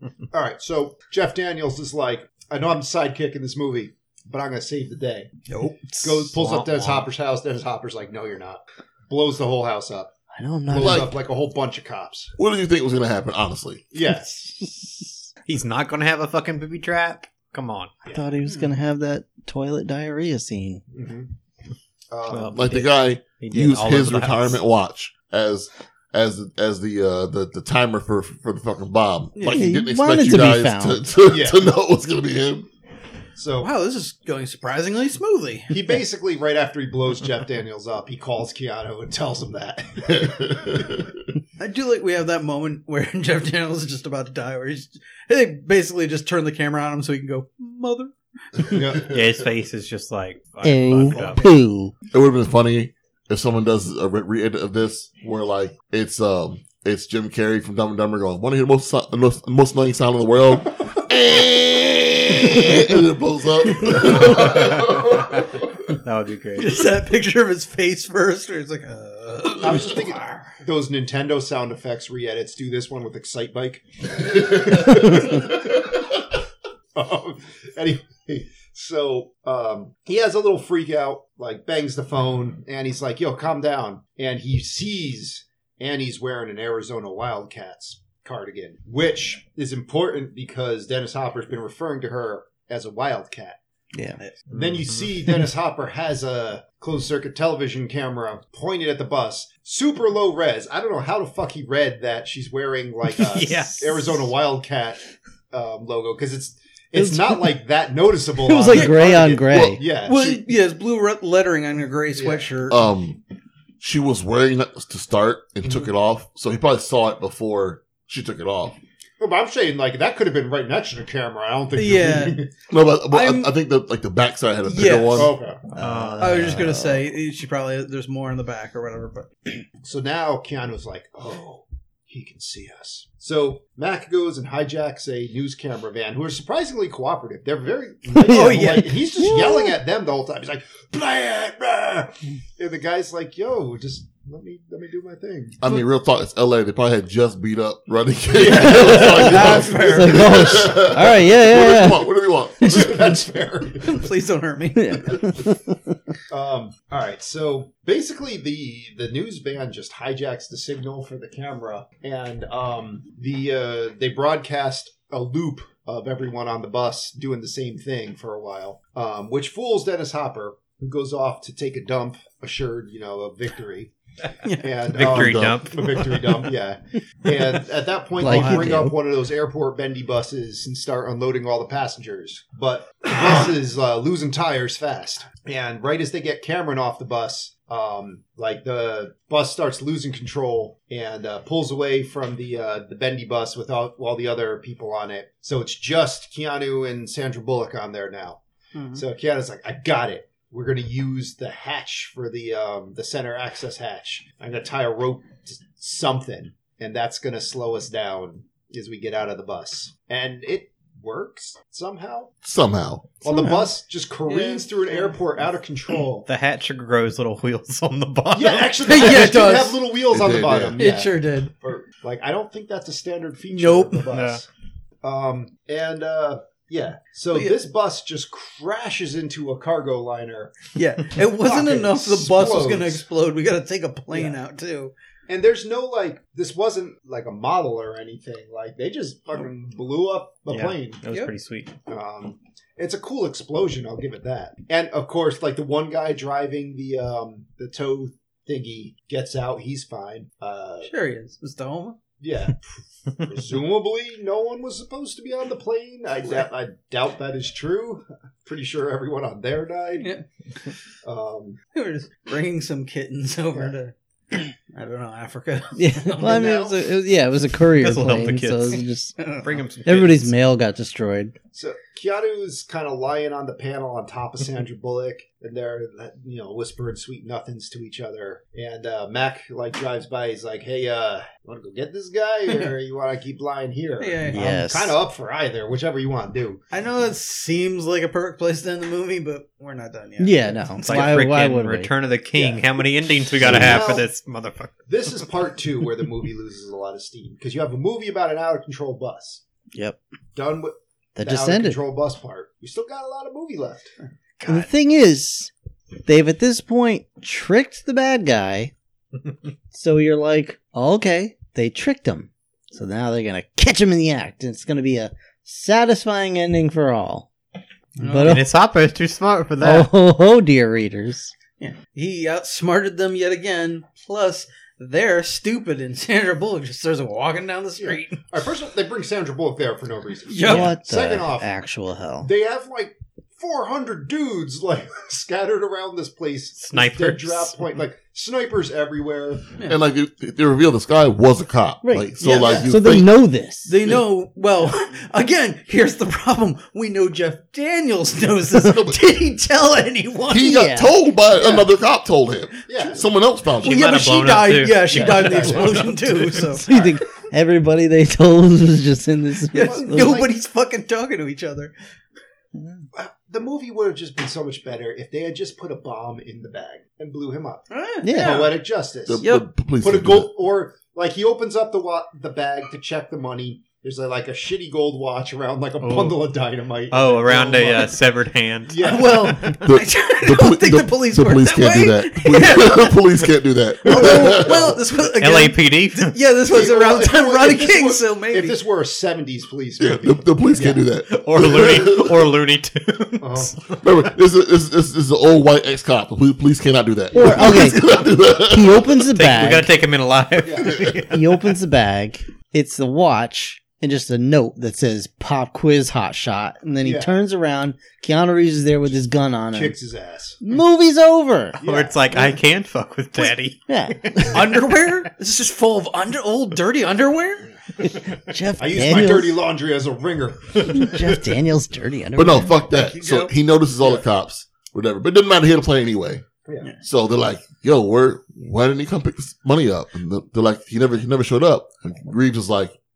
right, so Jeff Daniels is like, I know I'm the sidekick in this movie, but I'm gonna save the day. Nope. Goes pulls up Womp Dennis womp. Hopper's house. Dennis Hopper's like, No, you're not. Blows the whole house up. I know I'm not. Blows Like- up like a whole bunch of cops. What did you think was gonna happen, honestly? Yes. He's not gonna have a fucking booby trap. Come on. I thought he was gonna have that toilet diarrhea scene. Mhm. Well, Um, Like the He guy He did used all his over the house. retirement watch as as as the uh the, the timer for for the fucking bomb. Yeah, like he he didn't wanted expect you to guys be to, found. to, Yeah. to know it was gonna be him. so Wow, this is going surprisingly smoothly. He basically, right after he blows Jeff Daniels up, he calls Keanu and tells him that. I do like we have that moment where Jeff Daniels is just about to die, where he's they basically just turn the camera on him so he can go mother. Yeah, his face is just like I Oh, fucked up. poo. It would have been funny if someone does a re- re-edit of this where like it's um it's Jim Carrey from Dumb and Dumber going, "Want to hear the most so- the most, the most annoying sound in the world?" and it blows up. That would be great. Just that picture of his face first, where he's like, uh, I was just thinking those Nintendo sound effects re edits do this one with Excitebike. um, anyway, so um, he has a little freak out, like bangs the phone, and he's like, yo, calm down. And he sees Annie's wearing an Arizona Wildcats cardigan, which is important because Dennis Hopper's been referring to her as a Wildcat. Yeah. Mm-hmm. Then you see Dennis Hopper has a closed circuit television camera pointed at the bus, super low res. I don't know how the fuck he read that she's wearing like a Yes. Arizona Wildcat um, logo because it's It it's was- not like that noticeable. It was on like the gray on cardigan. gray. Yeah, well, she- yeah, it's blue re- lettering on your gray sweatshirt. Oh, um, she was wearing that to start and took it off, so he probably saw it before she took it off. but I'm saying like that could have been right next to the camera. I don't think. Yeah. No, but, but I'm- I, I think that like the backside had a bigger Yes. one. Oh. okay. Uh, I was just gonna say she probably there's more in the back or whatever, but So now Keanu's like, oh, he can see us. So Mac goes and hijacks a news camera van, who are surprisingly cooperative. They're very. Oh, Like, yeah. he's just yelling at them the whole time. He's like, play it, blah." and the guy's like, yo, just let me let me do my thing. I mean, real talk, it's L.A. They probably had just beat up running. That's fair. It's like, oh, sh- All right, yeah, Whatever you want, whatever you want. That's fair. please don't hurt me. yeah, yeah. Um, all right, so basically the the news van just hijacks the signal for the camera, and um, the uh, they broadcast a loop of everyone on the bus doing the same thing for a while, um, which fools Dennis Hopper, who goes off to take a dump, assured you know of victory. and, Victory Um, dump. a victory dump, yeah. And at that point, Like they you bring do. up one of those airport bendy buses and start unloading all the passengers. But the bus is uh, losing tires fast. And right as they get Cameron off the bus, um, like the bus starts losing control and uh, pulls away from the uh, the bendy bus without all the other people on it. So it's just Keanu and Sandra Bullock on there now. So Keanu's like, I got it. We're gonna use the hatch for the um, the center access hatch. I'm gonna tie a rope to something, and that's gonna slow us down as we get out of the bus. And it works somehow. somehow. While the bus just careens through an airport out of control. The hatcher grows little wheels on the bottom. yeah, actually, Yeah, yeah, it it does does. have little wheels It on did, the bottom. It Yeah. sure did. Or, like I don't think that's a standard feature. Nope. Of the bus. Um, and uh, yeah, so But yeah. this bus just crashes into a cargo liner, Yeah, it wasn't Fucking enough. The bus was explodes. going to explode. We got to take a plane out too. and there's no like this wasn't like a model or anything. Like they just fucking blew up the Yeah. plane. That was Yep. pretty sweet. Um, it's a cool explosion. I'll give it that. And of course, like the one guy driving the um the tow thingy gets out. He's fine. Uh, Sure he is, Mr. Homer. yeah. Presumably, no one was supposed to be on the plane. I doubt. I doubt that is true. Pretty sure everyone on there died. Yeah. Um, We were just bringing some kittens over to. I don't know Africa. Yeah, well, I mean, it was a, it was, yeah, it was a courier This'll help the plane, so it kids. was just Bring him some. everybody's kittens. mail got destroyed. so Keanu's kind of lying on the panel on top of Sandra Bullock, and they're you know whispering sweet nothings to each other. And uh, Mac like drives by. He's like, "Hey, uh, you want to go get this guy, or you want to keep lying here?" Yeah. I'm Yes. kind of up for either, whichever you want to do. I know that seems like a perfect place to end the movie, but we're not done yet. Yeah, no, It's like why, freaking why would we? Return of the King. Yeah. How many endings we gotta have for Well- this motherfucker? This is part two where the movie loses a lot of steam because you have a movie about an out of control bus. Yep, done with that the just out of ended. control bus part. We still got a lot of movie left. And the thing is, they've at this point tricked the bad guy. so you're like, oh, okay, they tricked him. So now they're gonna catch him in the act, and it's gonna be a satisfying ending for all. But And oh, his hopper is too smart for oh, that. oh, oh, dear readers, Yeah. He outsmarted them yet again. Plus, they're stupid, and Sandra Bullock just starts walking down the street. All right, first of all, they bring Sandra Bullock there for no reason. Yep. what the Second off, actual hell? they have like 400 dudes like scattered around this place. this Snipers. dead drop point, like snipers everywhere. And like they, they reveal this guy was a cop. Right. Like, so Yeah. like you so they think- know this. They know, well, again, here's the problem. We know Jeff Daniels knows this. Did he tell anyone? he Yeah. got told by another cop told him. Yeah. Someone else found well, him. might yeah, but have she blown up, died. too. Yeah, she Yeah. died in the Yeah. explosion, too. So So you think everybody they told was just in this? Yeah, nobody's fucking talking to each other. The movie would have just been so much better if they had just put a bomb in the bag and blew him up. Yeah. Poetic justice. The, Yep. the police put a didn't do gold or like he opens up the wa- the bag to check the money. There's a, like a shitty gold watch around like a Oh. bundle of dynamite. Oh, around a uh, yes. severed hand. yeah. Well, that. The, I the don't poli- think the, police the work police can't that do way. that. The police can't do that. well, well, this was again, LAPD. Yeah, this was around the time of If Rodney this King, were- so maybe. If this were a '70s police yeah, movie, the, the police can't do that. Or Looney, or Looney Tunes. Uh-huh. Remember, this is, this, this, this is an old white ex cop. The police- police cannot do that. Or, okay. Police cannot do that. he opens the Take, we gotta bag. take him in alive. He opens the bag. It's the watch and just a note that says "Pop Quiz Hot Shot," and then he Yeah. turns around. Keanu Reeves is there with his gun on him. kicks his ass. Movie's over. Yeah. Where it's like, I can fuck with daddy. Yeah, underwear? This is just full of under old dirty underwear? Jeff I use Daniels. my dirty laundry as a ringer. Jeff Daniels dirty But underwear. no, fuck that. So Joe. he notices all the cops, whatever. But it doesn't matter. He had a plane anyway. Yeah. So they're like, "Yo, where? Why didn't he come pick this money up?" And the- they're like, "He never, he never showed up." And Reeves is like,